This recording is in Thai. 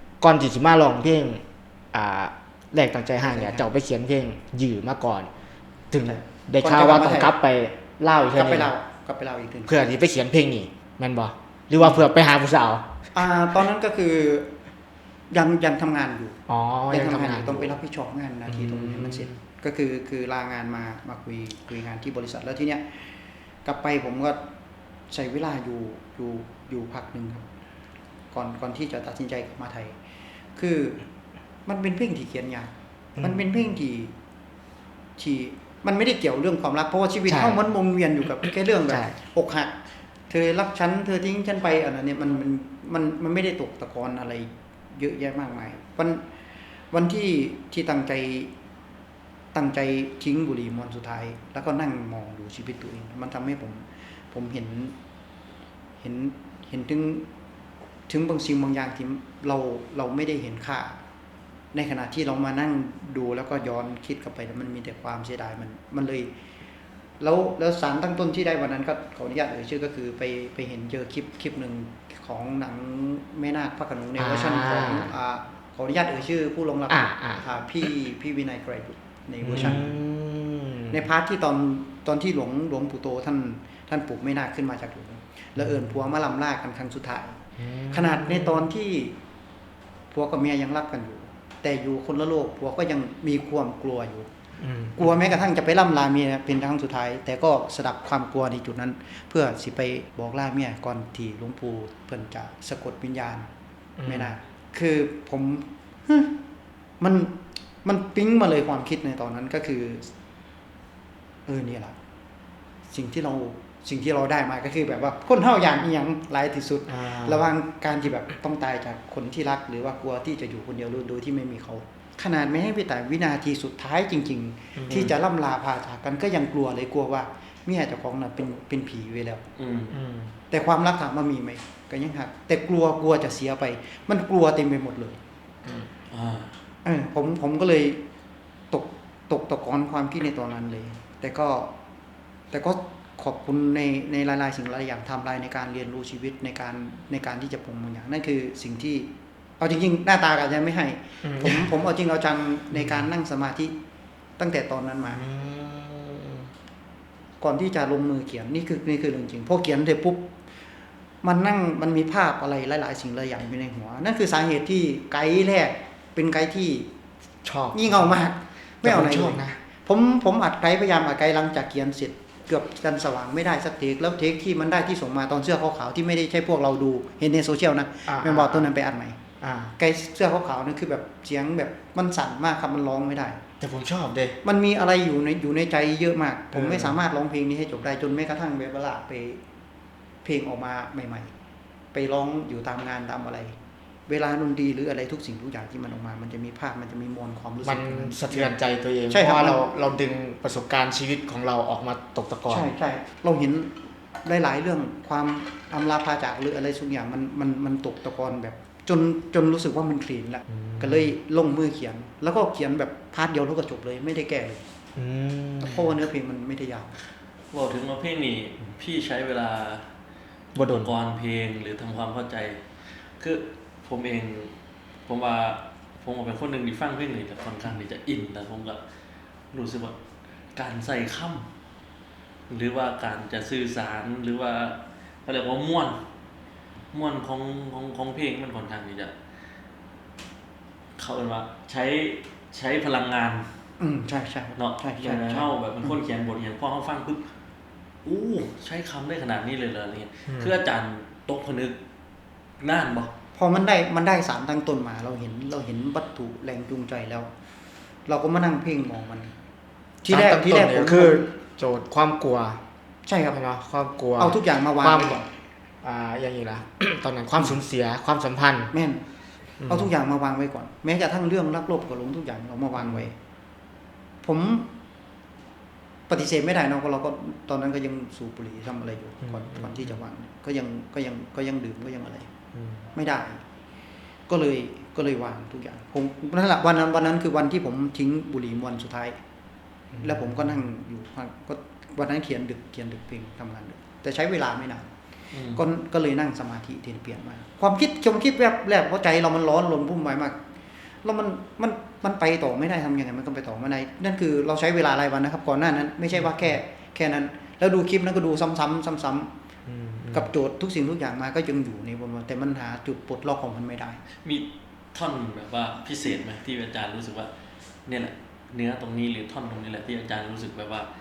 ก่อนที่สิมาร้องเพลงอ่าแรกตั้งใจห้างเนี่ยเจ้าไปเขียนเพลงยือมาก่อน ถึงได้ข่าวว่าต้องกลับไปเล่าอีกกลับเท่าไปนึงเล่ากลับไปเล่าอีกทีเพื่อที่ไปเขียนเพลงนี้แม่นบ่หรือว่าเพื่อไปหาผู้สาวอ่า ตอนนั้นก็คือยังยังทำงานอยู่อ๋อยัยังงทำงางทำานนอยู่ต้องไปรับผิดชอบงานนาทีตรงนี้ให้มันเสร็จก็คือคือลางานมามาคุยคุยงานที่บริษัทแล้วทีเนี้ยกลับไปผมก็ใช้เวลาอยู่อยู่อยู่พักหนึ่งครับ ก่อนก่อนที่จะตัดสินใจกลับมาไทย คือมันเป็นเพลงที่เขียนยากมันเป็นเพลงที่ที่มันไม่ได้เกี่ยวเรื่องความรักเพราะว่าชีวิตใช่เขามันวงเวียนอยู่กับแค่เรื่องแบใช่บอกหัก เธอรักฉันเธอทิ้งฉันไปอันนั้นเนี่ยมันมันมันมันไม่ได้ตกตะกอนอะไร เยอะแยะมากมายวันวันที่ที่ตั้งใจตั้งใจทิ้งบุหรี่มวนสุดท้าย แล้วก็นั่งมองดูชีวิตตัวเอง มันทำให้ผม ผมเห็น เห็นเห็นถึง ถึงบางสิ่งบางอย่างที่เราเราไม่ได้เห็นค่า ในขณะที่เรามานั่งดูแล้วก็ย้อนคิดกลับไปแล้วมันมีแต่ความเสียดายมันมันเลย แล้วแล้วสารตั้งต้นที่ได้วันนั้นก็ขออนุญาตเอ่ยชื่อก็คือไปไปเห็นเจอคลิปคลิปหนึ่งของหนังแม่นาคพระโขนงในเวอร์ชันของอ่าอ่าขออนุญาตเอ่ยชื่อผู้ลงรับอ่าอ่าอ่าพี่พี่วินัยไกรบุตรในเวอร์ชันอืมในพาร์ทที่ตอนตอนที่หลวงหลวงปู่โตท่านท่านปลุกแม่นาคขึ้นมาจากหลุมแล้วเอิญพัวมาลำลากันครั้งสุดท้าย ขนาดในตอนที่ผัวกับเมียยังรักกันอยู่ แต่อยู่คนละโลกผัวก็ยังมีความกลัวอยู่อืมกลัวแม้กระทั่งจะไปล่ำลาเมียเป็นครั้งสุดท้าย แต่ก็สดับความกลัวในจุดนั้น เพื่อสิไปบอกลาเมียก่อนที่หลวงปู่เพิ่นจะสะกดวิญญาณอืมไม่น่าคือผมฮึมันมันปิ๊งมาเลยความคิดในตอนนั้นก็คือ เออเนี่ยแหละสิ่งที่เรา สิ่งที่เราได้มาก็คือแบบว่าคนเท่าอย่างอีหยังหลายที่สุดอ่าระหว่างการที่แบบต้องตายจากคนที่รัก หรือว่ากลัวที่จะอยู่คนเดียวโดยที่ไม่มีเขา ขนาดไม่ให้ไปแต่วินาทีสุดท้ายจริง ๆ ที่จะล่ำลาพาจากกันก็ยังกลัวเลยกลัวว่าเมียเจ้าของน่ะเป็นเป็นผีไว้แล้วอืมอืมแต่ความรักถามว่ามีไหมก็ยังหักแต่กลัวกลัวจะเสียไป มันกลัวเต็มไปหมดเลยอ่าเออผมผมก็เลยตกตกตะกอนความคิดในตอนนั้นเลย แต่ก็แต่ก็ ขอบคุณในในหลาย ๆ สิ่งหลายอย่างไทำลายในการเรียนรู้ชีวิตในการในการที่จะปรุงบางอย่างนั่นคือสิ่งที่เอาจริง ๆ หน้าตาก็ยังไม่ให้อืมผมผมเอาจริงเอาจังในการนั่งสมาธิตั้งแต่ตอนนั้นมาอืมก่อนที่จะลงมือเขียนนี่คือนี่คือเรื่องจริงพอเขียนเสร็จปุ๊บมันนั่งมันมีภาพอะไรหลาย ๆ สิ่งหลายอย่างอยู่ในหัว นั่นคือสาเหตุที่ไกด์แรกเป็นไกด์ที่ชอบงี่เง่ามาก ไม่เอาไหนแต่ผชเลอบยนะผมผมอัดไกด์พยายามอัดไกด์หลังจากเขียนเสร็จ เกือบกันสว่างไม่ได้สักเทคแล้วเทคที่มันได้ที่ส่งมาตอนเสื้อขาวๆที่ไม่ได้ใช่พวกเราดูเห็นในโซเชียลนะอ่าแม่บอกตัวนั้นไปอัดใหม่อ่าไกด์เสื้อขาวๆนั่นคือแบบเสียงแบบมันสั่นมากครับมันร้องไม่ได้ แต่ผมชอบเด้มันมีอะไรอยู่ในอยู่ในใจเยอะมาก ผมเออไม่สามารถร้องเพลงนี้ให้จบได้จนแม้กระทั่งเวลาไปเพลงออกมาใหม่ ๆ ไปร้องอยู่ตามงานตามอะไร เวลาดนตรีหรืออะไรทุกสิ่งทุกอย่างที่มันออกมา มันจะมีภาพมันจะมีมวลความรู้สึมักนอยู่สะเทือนใจตัวเองใช่เพครับราะว่ามันเราเราดึงประสบการณ์ชีวิตของเราออกมาตกตะกอนใช่ใช่เราเห็นหลายๆเรื่องความอำลาพาจากหรืออะไรทุกอย่างมันมันมันตกตะกอนแบบ จนจนรู้สึกว่ามันคลีนละอืมก็เลยลงมือเขียน แล้วก็เขียนแบบพาร์ทเดียวแล้วก็จบเลยไม่ได้แก้เลยอืมเพราะว่าเนื้อเพลงมันไม่ได้ยาวบอกถึงว่าเพลงนี้พี่ใช้เวลาบ่โดนก่อนเพลงหรือทำความเข้าใจ คือ ผมเอง ผมว่า ผมก็เป็นคนหนึ่งที่ฟังเพลงนี้แต่ค่อนข้างที่จะอินแต่ผมก็รู้สึกว่าการใส่คำหรือว่าการจะสื่อสารหรือว่าเขาเรียกว่าม่วนม่วนของของของเพลงมันค่อนข้างที่จะเขาเรียกว่า ใช้ใช้พลังงาน อืมใช่ใช่เนาะใช่อใช่ย่างใช่เช่าแบบเป็นคนเขียนบทอย่างพอเขาฟังปุ๊บอู้ใช้คำได้ขนาดนี้เลยเหรออะไรเงี้ยคืออาจารย์ตกผนึกน่านบ่ พอมันได้มันได้สารตั้งต้นมา เราเห็นเราเห็นวัตถุแรงจูงใจแล้ว เราก็มานั่งเพ่งมองมัน ที่แรกสาตั้งที่แรกต้นผเนี่ยมคือ โจทย์ความกลัว ใช่ครับใช่ไหมความกลัวเอาทุกอย่างมาวางความไว้ก่อนอ่าอย่างนี้ละตอนนั้นความสูญเสียความสัมพันธ์ แม่นอืมเอาทุกอย่างมาวางไว้ก่อน แม้กระทั่งเรื่องรักโลภกับหลงทุกอย่างเรามาวางไว้ ผมปฏิเสธไม่ได้เนอะเพราะเราก็ตอนนั้นก็ยังสูบบุหรี่ทำอะไรอยู่ก่อนก่อนที่จะวางก็ยังก็ยังก็ยังดื่มก็ยังอะไรอืม ไม่ได้ ก็เลยก็เลยวางทุกอย่าง ผมนั่นแหละวันนั้นวันนั้นคือวันที่ผมทิ้งบุหรี่มวนสุดท้าย แล้วผมก็นั่งอยู่พักก็วันนั้นเขียนดึกเขียนดึกเพลงทำงานดึกแต่ใช้เวลาไม่นานอืมก็ก็เลยนั่งสมาธิที่เปลี่ยนมา ความคิดความคิดแวบแรกเพราะใจเรามันร้อนรนพุ่มไวมาก แล้วมันมันมันไปต่อไม่ได้ทำยังไงมันก็ไปต่อไม่ได้นั่นคือเราใช้เวลารายวันนะครับ ก่อนหน้านั้น ไม่ใช่ว่าแค่แค่นั้น แล้วดูคลิปนั้นก็ดูซ้ำๆซ้ำๆอืมอืม กับโจทย์ทุกสิ่งทุกอย่างมาก็ยังอยู่ในบนวันแต่มันหาจุดปลดล็อกของมันไม่ได้ มีท่อนแบบว่าพิเศษไหมที่อาจารย์รู้สึกว่าเนี่ยแหละเนื้อตรงนี้หรือท่อนตรงนี้แหละที่อาจารย์รู้สึกแบบว่า